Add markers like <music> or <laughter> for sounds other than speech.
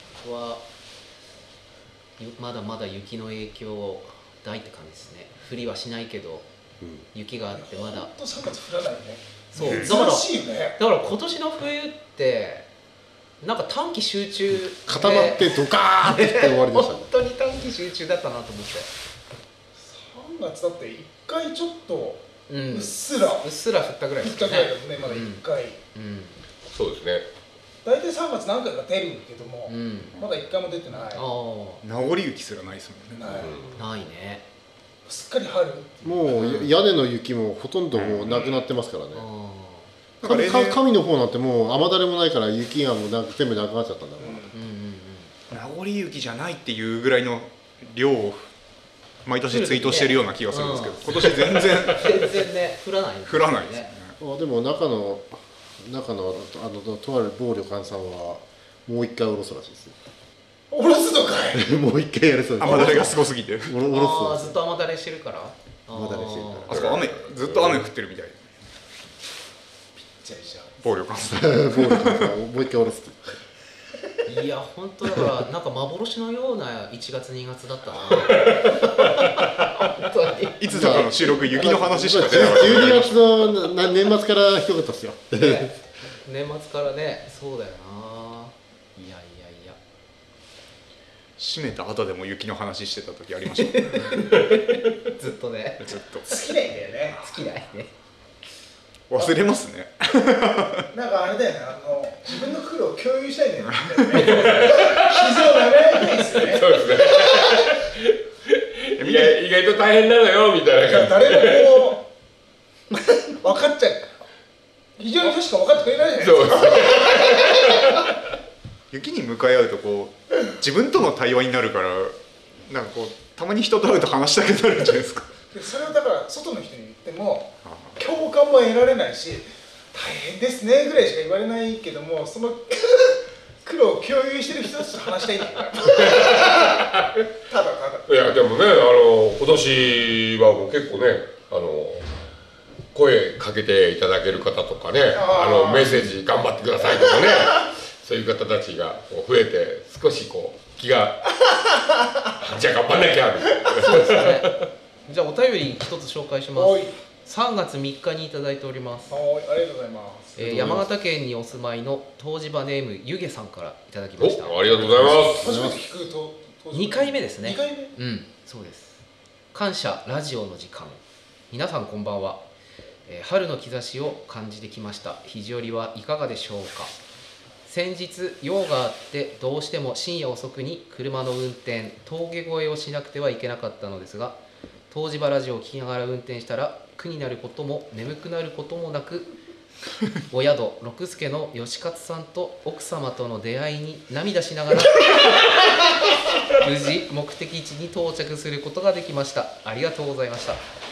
はゆまだまだ雪の影響大って感じですね降りはしないけどうん雪があってまだ本当3月降らないねそうだから珍しいよねだから今年の冬ってなんか短期集中で固まってドカーってきて終わりでしたね本当に短期集中だったなと思って3月だって一回ちょっとうんううっすらっすら降ったぐらい降でっすたかぐねらいだもんねまだ1回うんそうですね大体3月何回か出るけどもうんまだ1回も出てないああ名残雪すらないですもんねないないねすっかり春もうや屋根の雪もほとんどもうなくなってますからねあなんか例か年神の方なんてもう雨だれもないから雪がもうなんか全部なくなっちゃったんだもん、あうんうんうん名残雪じゃないっていうぐらいの量を毎年ツイートしてるような気がするんですけど、うん今年全全然然ね降らない降らないですねあでも中の中のあのとある某旅館さんはもう一回下ろすらしいですよおろすのかい <laughs> もう一回やるそうです雨だれがすごすぎておろああおろーすずっと雨だれしてるから雨だれしてるからあそこ雨ずっと雨降ってるみたいじゃあじゃあ暴力さんそうです <laughs> 某旅館さんはもう一回下ろすってらいや本当だからなんか幻のような1月2月だったな本当にいつだかの収録雪の話しか出なかった12月のな年末からひどかったですよね年末からねそうだよないやいやいや閉めた後でも雪の話してた時ありましたねずっとねずっと好きなんだよね <laughs> 尽きないね忘れますねなんかあれだよねあの自分の苦労を共有したいんだよ <laughs> ね膝を舐められないですよねそ <laughs> うですね意外意外と大変なのよみたいな <laughs> 感誰もこう分かっちゃう非常に確か分かってくれないじゃないじですそうかですね雪に向かい合うとこう自分との対話になるからなんかこうたまに人と会うと話したくなるんじゃないですかでそれをだから外の人に言ってもあ共感も得られないし大変ですねぐらいしか言われないけどもその <laughs> 苦労を共有してる人たちと話 <laughs> したいんだよただただいやでもねあの今年はもう結構ねあの声かけていただける方とかねああーのメッセージ頑張ってくださいとかね <laughs> そういう方たちがこう増えて少しこう気が <laughs> じゃあ頑張んなきゃみたいなそうですねじゃあお便り一つ紹介しまおいす3月3日にいただいておりますおいありがとうございますえー山形県にお住まいの湯治場ネームゆげさんからいただきま <laughs> したおありがとうございます初めて聞くと2回目ですね2回目うんそうです感謝ラジオの時間皆さんこんばんは、えー春の兆しを感じてきました肘折はいかがでしょうか先日用があってどうしても深夜遅くに車の運転峠越えをしなくてはいけなかったのですが湯治場ラジオを聞きながら運転したら苦になることも眠くなることもなくお宿六助の吉勝さんと奥様との出会いに涙しながら無事目的地に到着することができましたありがとうございました、